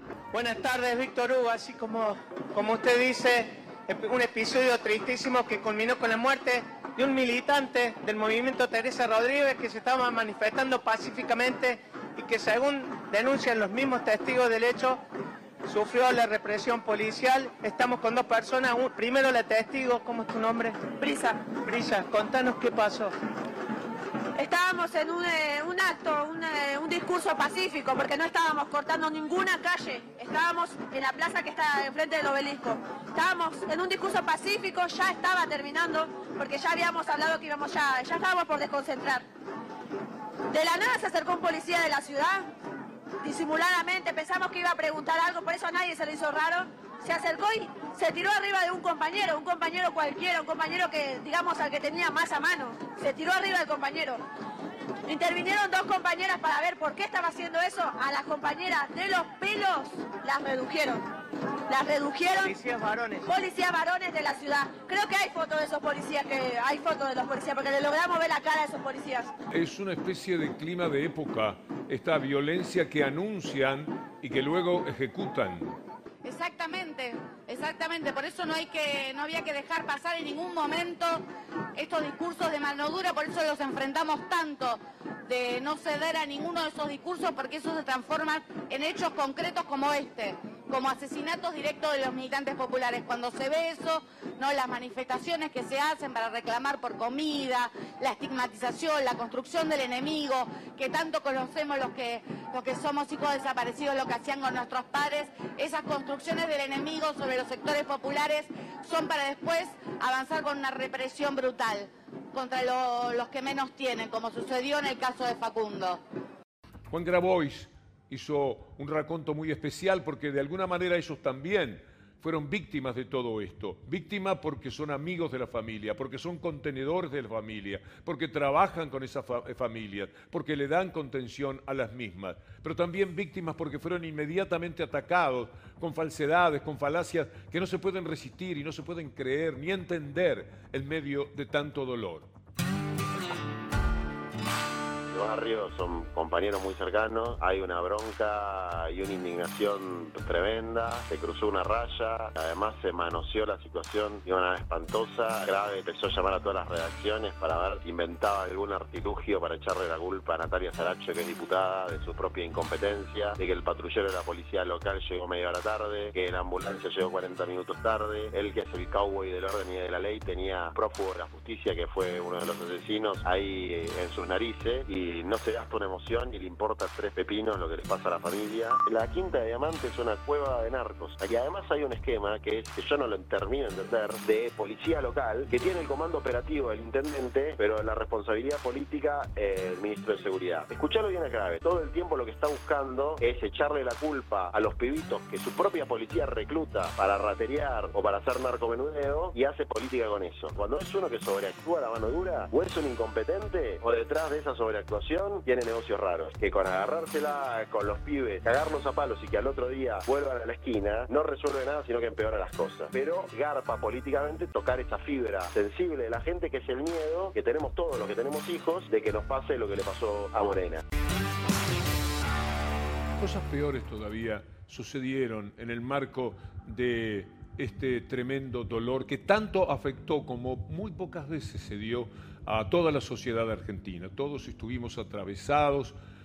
Buenas tardes, Víctor Hugo. Así como, como usted dice, un episodio tristísimo que culminó con la muerte de un militante del movimiento Teresa Rodríguez que se estaba manifestando pacíficamente y que según denuncian los mismos testigos del hecho, sufrió la represión policial. Estamos con dos personas. Primero la testigo, ¿cómo es tu nombre? Brisa. Brisa, contanos qué pasó. Estábamos en un, eh, acto, eh, un, discurso pacífico, porque no estábamos cortando ninguna calle. Estábamos en la plaza que está enfrente del obelisco. Estábamos en un discurso pacífico, ya estaba terminando, porque ya habíamos hablado que íbamos ya, ya estábamos por desconcentrar. De la nada se acercó un policía de la ciudad, disimuladamente, pensamos que iba a preguntar algo, por eso a nadie se le hizo raro. Se acercó y se tiró arriba de un compañero, un compañero cualquiera, un compañero que, digamos, al que tenía más a mano. Se tiró arriba del compañero. Intervinieron dos compañeras para ver por qué estaba haciendo eso. A las compañeras de los pelos las redujeron. Las redujeron. Policías varones. Policías varones de la ciudad. Creo que hay fotos de esos policías, que hay fotos de los policías, porque le logramos ver la cara de esos policías. Es una especie de clima de época, esta violencia que anuncian y que luego ejecutan. Exactamente, exactamente. Por eso no hay que, no había que dejar pasar en ningún momento estos discursos de mano dura, por eso los enfrentamos tanto, de no ceder a ninguno de esos discursos, porque eso se transforma en hechos concretos como este como asesinatos directos de los militantes populares. Cuando se ve eso, no las manifestaciones que se hacen para reclamar por comida, la estigmatización, la construcción del enemigo, que tanto conocemos los que, los que somos hijos desaparecidos, lo que hacían con nuestros padres, esas construcciones del enemigo sobre los sectores populares son para después avanzar con una represión brutal contra los que menos tienen, como sucedió en el caso de Facundo. Juan Grabois, hizo un raconto muy especial porque de alguna manera ellos también fueron víctimas de todo esto. Víctimas porque son amigos de la familia, porque son contenedores de la familia, porque trabajan con esas eh, familias, porque le dan contención a las mismas. Pero también víctimas porque fueron inmediatamente atacados con falsedades, con falacias que no se pueden resistir y no se pueden creer ni entender en medio de tanto dolor barrio son compañeros muy cercanos, hay una bronca y una indignación tremenda, se cruzó una raya, además se manoseó la situación de una espantosa, grave, empezó a llamar a todas las redacciones para ver si inventaba algún artilugio para echarle la culpa a Natalia Saracho, que es diputada, de su propia incompetencia, de que el patrullero de la policía local llegó media hora tarde, que la ambulancia llegó 40 minutos tarde, él que es el cowboy del orden y de la ley tenía prófugo de la justicia, que fue uno de los asesinos, ahí eh, en sus narices y no se gasta una emoción y le importa tres pepinos lo que le pasa a la familia. La Quinta de Diamante es una cueva de narcos. Aquí además hay un esquema que es, que yo no lo termino de entender, de policía local, que tiene el comando operativo del intendente, pero la responsabilidad política el ministro de Seguridad. Escuchalo bien acá, todo el tiempo lo que está buscando es echarle la culpa a los pibitos que su propia policía recluta para rateriar o para hacer narcomenudeo y hace política con eso. Cuando es uno que sobreactúa la mano dura, o es un incompetente, o detrás de esa sobreactuación tiene negocios raros. Que con agarrársela con los pibes, cagarlos a palos y que al otro día vuelvan a la esquina, no resuelve nada, sino que empeora las cosas. Pero garpa políticamente tocar esa fibra sensible de la gente, que es el miedo que tenemos todos los que tenemos hijos, de que nos pase lo que le pasó a Morena. Cosas peores todavía sucedieron en el marco de este tremendo dolor que tanto afectó como muy pocas veces se dio a toda la sociedad argentina. Todos estuvimos atravesados